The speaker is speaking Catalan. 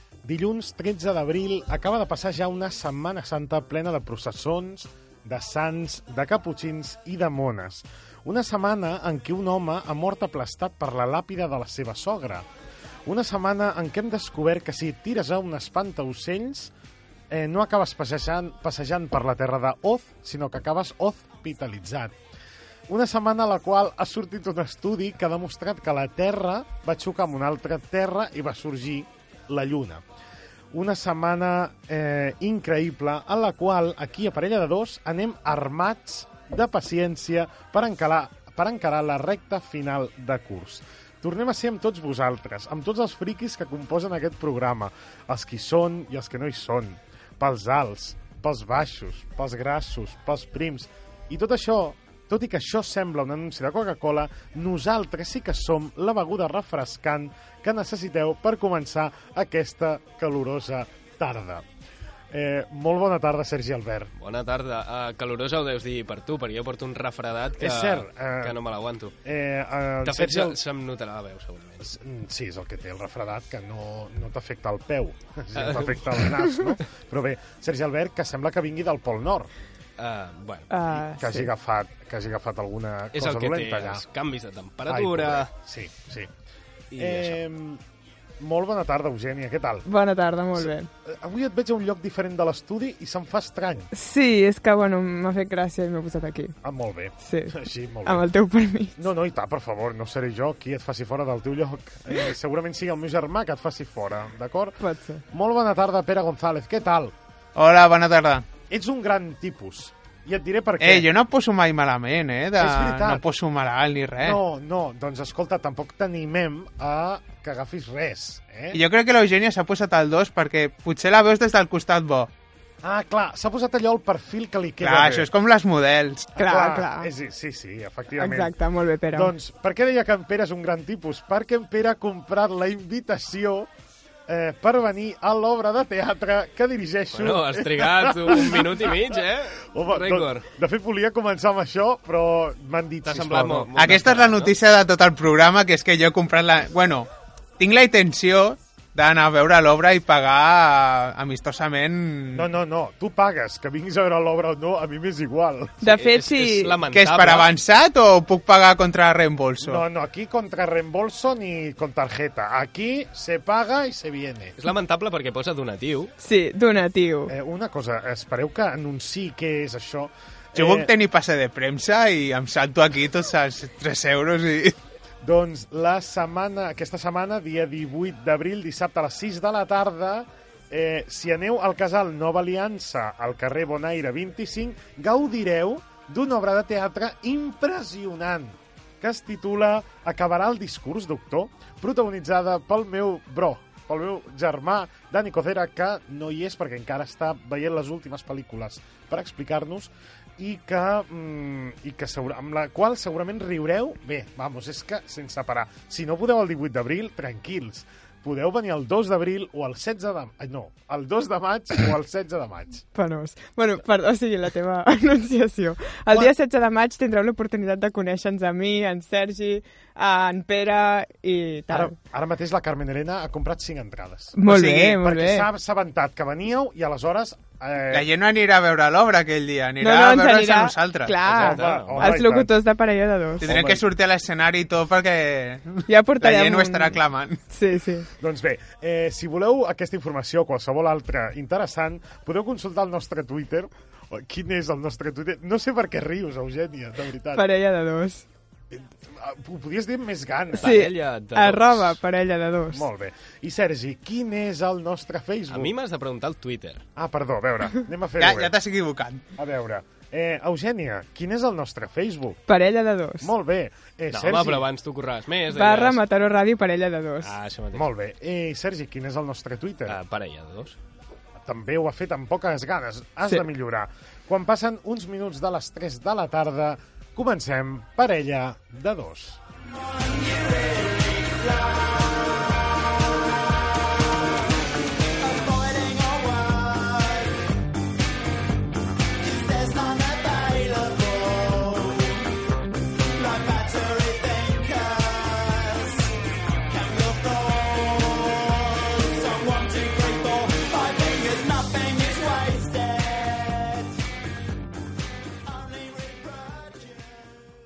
dilluns 13 d'abril acaba de passar ja una Setmana Santa plena de processons, de sants, de caputxins i de mones. Una setmana en què un home ha mort aplastat per la làpida de la seva sogra. Una setmana en què hem descobert que si tires a un espantaocells eh, no acabes passejant, passejant per la terra de Oz, sinó que acabes hospitalitzat. Una setmana a la qual ha sortit un estudi que ha demostrat que la Terra va xocar amb una altra Terra i va sorgir la Lluna. Una setmana eh, increïble en la qual aquí a Parella de Dos anem armats de paciència per encarar, per encarar la recta final de curs. Tornem a ser amb tots vosaltres, amb tots els friquis que composen aquest programa, els qui són i els que no hi són, pels alts, pels baixos, pels grassos, pels prims, i tot això, tot i que això sembla un anunci de Coca-Cola, nosaltres sí que som la beguda refrescant que necessiteu per començar aquesta calorosa tarda. Eh, molt bona tarda, Sergi Albert. Bona tarda. Uh, calorosa ho deus dir per tu, perquè jo porto un refredat que, És cert, eh, que no me l'aguanto. Eh, eh, De fet, Sergi, se'm, el... se'm notarà la veu, segurament. Sí, és el que té el refredat, que no, no t'afecta el peu, sí, t'afecta el nas, no? Però bé, Sergi Albert, que sembla que vingui del Pol Nord, Uh, bueno, Ah, que, hagi agafat, que hagi agafat alguna és cosa el que té, dolenta allà. els canvis de temperatura... Ai, pobre. sí, sí. I eh, molt bona tarda, Eugènia, què tal? Bona tarda, molt bé. Eh, Avui et veig a un lloc diferent de l'estudi i se'm fa estrany. Sí, és que, bueno, m'ha fet gràcia i m'he posat aquí. Ah, molt bé. Sí, Així, molt bé. amb el teu permís. No, no, i tant, per favor, no seré jo qui et faci fora del teu lloc. Eh, segurament sigui el meu germà que et faci fora, d'acord? Pot ser. Molt bona tarda, Pere González, què tal? Hola, bona tarda. Ets un gran tipus, i et diré per què. Eh, jo no poso mai malament, eh? De... És veritat. No poso malalt ni res. No, no, doncs escolta, tampoc t'animem a que agafis res, eh? Jo crec que l'Eugènia s'ha posat al dos perquè potser la veus des del costat bo. Ah, clar, s'ha posat allò el perfil que li queda Clar, bé. això és com les models. Ah, Clar, clar. És, sí, sí, efectivament. Exacte, molt bé, Pere. Doncs, per què deia que en Pere és un gran tipus? Perquè en Pere ha comprat la invitació eh, per venir a l'obra de teatre que dirigeixo. Bueno, has trigat un minut i mig, eh? Home, doncs, Rècord. de fet, volia començar amb això, però m'han dit... T'ha sisplau, semblat no. molt, molt Aquesta és la descarat, notícia de tot el programa, que és que jo he comprat la... Bueno, tinc la intenció d'anar a veure l'obra i pagar eh, amistosament... No, no, no, tu pagues, que vinguis a veure l'obra o no, a mi m'és igual. De No? fet, és, sí... és lamentable. Què és, per avançat o puc pagar contra reembolso? No, no, aquí contra reembolso ni con tarjeta. Aquí se paga i se viene. És lamentable perquè posa donatiu. Sí, donatiu. Eh, una cosa, espereu que anunciï què és això. Eh, Jo puc tenir passe de premsa i em salto aquí tots els 3 euros i... Doncs la setmana, aquesta setmana, dia 18 d'abril, dissabte a les 6 de la tarda, eh, si aneu al casal Nova Aliança, al carrer Bonaire 25, gaudireu d'una obra de teatre impressionant que es titula Acabarà el discurs, doctor, protagonitzada pel meu bro, pel meu germà, Dani Cocera, que no hi és perquè encara està veient les últimes pel·lícules per explicar-nos i que, mm, i que segura, amb la qual segurament riureu, bé, vamos, és que sense parar. Si no podeu el 18 d'abril, tranquils. Podeu venir el 2 d'abril o el 16 de... ai, No, el 2 de maig o el 16 de maig. Penós. Bueno, perdó, o sigui, la teva anunciació. El dia 16 de maig tindreu l'oportunitat de conèixer-nos a mi, a en Sergi, a en Pere i Ara, tal. ara mateix la Carmen Helena ha comprat 5 entrades. Molt o sigui, bé, molt perquè bé. s'ha assabentat que veníeu i aleshores... Eh, La gent no anirà a veure l'obra aquell dia, anirà No, no, a ens veure'ns anirà- a nosaltres. clar, Home, home, i Els tant. locutors de parella de dos. Tindrem Home. que sortir a l'escenari i tot perquè Ja la portarem... gent ho un- estarà clamant. Sí, sí. Doncs bé, eh, si voleu aquesta informació o qualsevol altra interessant, podeu consultar el nostre Twitter. O, Quin és el nostre Twitter? No sé per què rius, Eugènia, de veritat. Parella de dos. Ah, Ho podies dir amb més gana. Sí, Parella de dos. arroba parella de dos. Molt bé. I Sergi, quin és el nostre Facebook? A mi m'has de preguntar el Twitter. Ah, perdó, a veure, anem a fer-ho Ja, bé. ja t'has equivocat. A veure, eh, Eugènia, quin és el nostre Facebook? Parella de dos. Molt bé. Eh, No, Sergi, home, però abans tu correràs més. Barra deies. Mataró Ràdio, parella de dos. Ah, això mateix. Molt bé. Eh, Sergi, quin és el nostre Twitter? Ah, parella de dos. també ho ha fet amb poques ganes. Has Sí. de millorar. Quan passen uns minuts de les 3 de la tarda, comencem parella de dos. Someone to break the